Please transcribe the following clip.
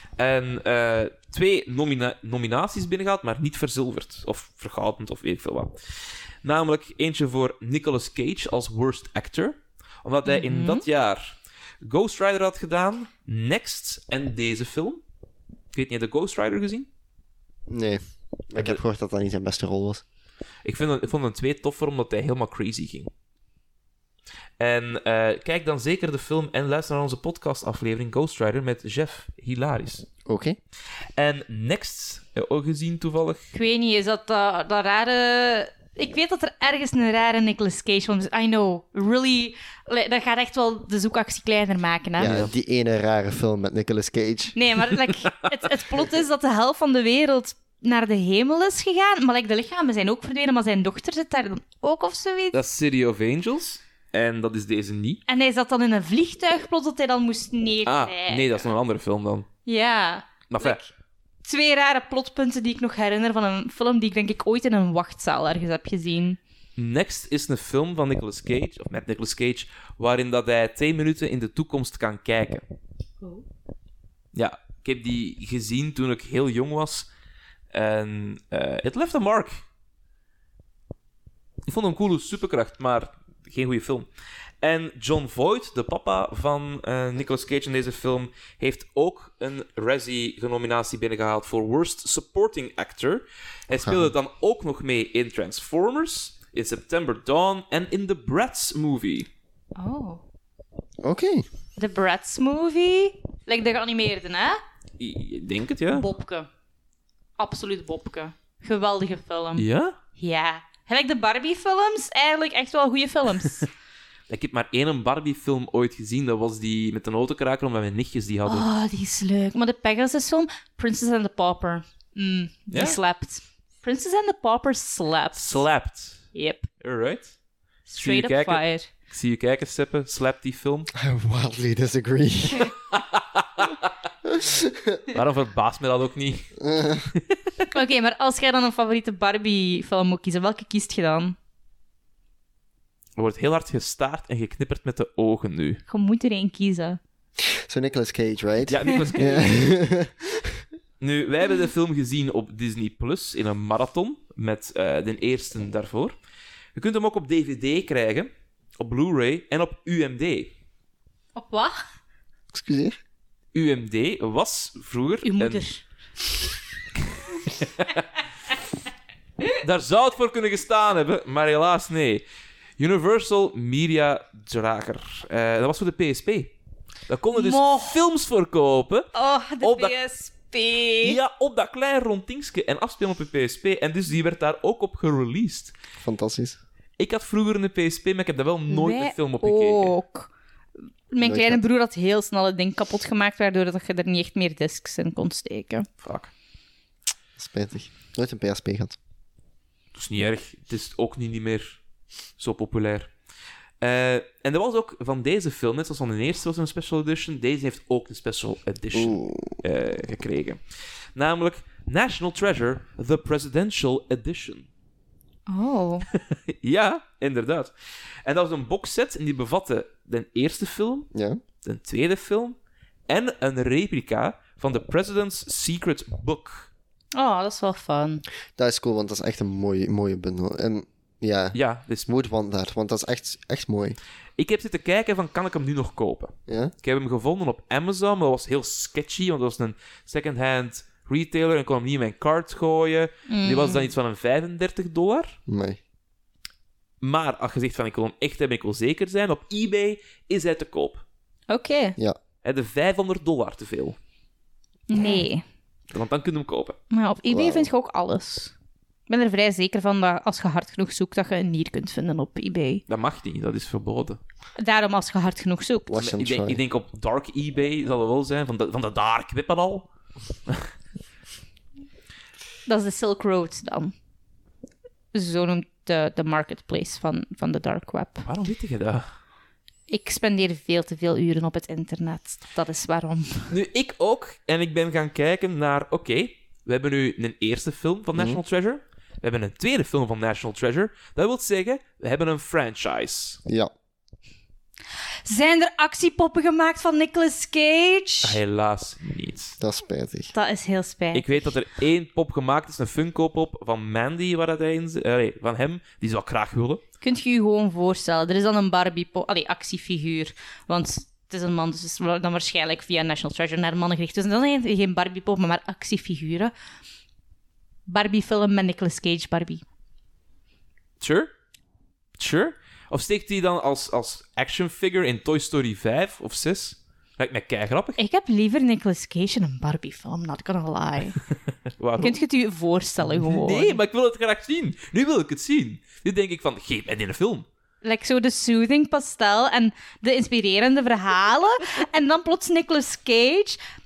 En eh, twee nomina- nominaties binnengehaald, maar niet verzilverd. Of vergoudend, of weet ik veel wat. Namelijk eentje voor Nicolas Cage als worst actor. Omdat hij in dat jaar Ghost Rider had gedaan, Next en deze film. Ik weet niet, heb je Ghost Rider gezien? Nee. Ik heb gehoord dat dat niet zijn beste rol was. Ik, vind, het- ik vond het twee toffer omdat hij helemaal crazy ging. En eh, kijk dan zeker de film en luister naar onze podcastaflevering Ghost Rider met Jeff. Hilarisch. Oké. En Next, eh, ook gezien toevallig. Ik weet niet, is dat eh, dat, dat rare... Ik weet dat er ergens een rare Nicolas Cage film is. I know, really. Like, Dat gaat echt wel de zoekactie kleiner maken, hè? Ja, die ene rare film met Nicolas Cage. Nee, maar like, het, het plot is dat de helft van de wereld naar de hemel is gegaan. Maar like, de lichamen zijn ook verdwenen, maar zijn dochter zit daar dan ook of zoiets. Dat is City of Angels. En dat is deze niet. En hij zat dan in een vliegtuig plots dat hij dan moest Ah, neerkrijgen. nee, dat is nog een andere film dan. Ja. Maar fijn. Twee rare plotpunten die ik nog herinner van een film die ik denk ik ooit in een wachtzaal ergens heb gezien. Next is een film van Nicolas Cage, of met Nicolas Cage, waarin dat hij twee minuten in de toekomst kan kijken. Ja, ik heb die gezien toen ik heel jong was. En eh het left a mark. Ik vond hem een coole superkracht, maar geen goede film. En John Voight, de papa van eh, Nicolas Cage in deze film, heeft ook een Razzie-nominatie binnengehaald voor Worst Supporting Actor. Hij speelde dan ook nog mee in Transformers, in September Dawn en in The Bratz Movie. Oh. Oké. The Bratz Movie. Like de geanimeerde, hè? I- Ik denk het, ja. Bobke. Absoluut Bobke. Geweldige film. Ja? Ja. Gelijk de Barbie-films, eigenlijk echt wel goede films. Ik heb maar één Barbie-film ooit gezien. Dat was die met een autokraker, omdat mijn nichtjes die hadden. oh, die is leuk. Maar de Pegasus-film, Princess and the Pauper. Mm, Ja? Die slapt. Princess and the Pauper slapt. Slapped. Yep. Alright. Straight up Zie je kijken? fire. Ik zie je kijken, Seppe. Slap die film. I wildly disagree. Waarom verbaast me dat ook niet? Oké, maar als jij dan een favoriete Barbie-film moet kiezen, welke kiest je dan? Er wordt heel hard gestaard en geknipperd met de ogen nu. Je moet er één kiezen. Zo Nicolas Cage, right? Ja, Nicolas Cage. Ja. Nu, wij hebben de film gezien op Disney Plus in een marathon. Met eh, de eerste daarvoor. Je kunt hem ook op DVD krijgen, op Blu-ray en op UMD. Op wat? Excuseer. UMD was vroeger. Uw een- moeder. Daar zou het voor kunnen gestaan hebben, maar helaas nee. Universal Media Drager. Eh, dat was voor de PSP. Daar konden dus Mo. films voor kopen. Oh, de Op dat- PSP. Ja, op dat klein rond dingetje en afspelen op je PSP. En dus die werd daar ook op gereleased. Fantastisch. Ik had vroeger een PSP, maar ik heb daar wel nooit Wij een film op gekeken. ook. Mijn kleine broer had heel snel het ding kapot gemaakt, waardoor dat je er niet echt meer discs in kon steken. Fuck. Spijtig. Nooit een PSP gehad. Dat is niet erg. Het is ook niet, niet meer zo populair. Eh, en er was ook van deze film, net zoals van de eerste was er een special edition, deze heeft ook een special edition eh, gekregen. Namelijk National Treasure, The Presidential Edition. Oh. ja, inderdaad. En dat was een boxset en die bevatte de eerste film, Ja. de tweede film en een replica van The President's Secret Book. Oh, dat is wel fun. Dat is cool, want dat is echt een mooie, mooie bundel. En ja, Ja, dus moet want dat, want dat is echt, echt mooi. ik heb zitten kijken van kan ik hem nu nog kopen? Ja? Ik heb hem gevonden op Amazon, maar dat was heel sketchy, want dat was een second-hand retailer en ik kon hem niet in mijn cart gooien. Die was dan iets van een 35 dollar. Mooi. Maar als je zegt van ik wil hem echt hebben, ik wil zeker zijn, op eBay is hij te koop. Oké. Ja. Hij Hè, de 500 dollar te veel. Nee. Want dan kun je hem kopen. Maar op eBay Wauw. vind je ook alles. Ik ben er vrij zeker van dat als je hard genoeg zoekt, dat je een nier kunt vinden op eBay. Dat mag niet, dat is verboden. Daarom als je hard genoeg zoekt. Wash and Ik denk, try. ik denk op dark eBay zal het wel zijn, van de, van de dark web al. Dat is de Silk Road dan. Zo noemt de, de marketplace van, van de dark web. Waarom weet je dat? Ik spendeer veel te veel uren op het internet. Dat is waarom. Nu, ik ook. En ik ben gaan kijken naar... Oké, we hebben nu een eerste film van National Treasure. We hebben een tweede film van National Treasure. Dat wil zeggen, we hebben een franchise. Ja. Zijn er actiepoppen gemaakt van Nicolas Cage? Helaas niet. Dat is spijtig. Dat is heel spijtig. Ah, Ik weet dat er één pop gemaakt is, een Funko-pop van Mandy, waar dat hij in zit. Eh, nee, van hem. Die zou ik graag willen. Kunt je je gewoon voorstellen? Er is dan een Barbie-pop... Allee, actiefiguur. Want het is een man, dus het is wa- dan waarschijnlijk via National Treasure naar mannen gericht. Dus dan zijn het geen Barbie-pop, maar, maar actiefiguren. Barbie-film met Nicolas Cage Barbie. Sure. Sure. Of steekt die dan als, als action figure in Toy Story 5 of 6? Lijkt mij kei grappig. Ik heb liever Nicolas Cage in een Barbie-film, not gonna lie. Waarom? Kunt je het je voorstellen gewoon? Nee, maar ik wil het graag zien. Nu wil ik het zien. Nu denk ik van, geef mij die een film. Like zo de soothing pastel en de inspirerende verhalen. en dan plots Nicolas Cage.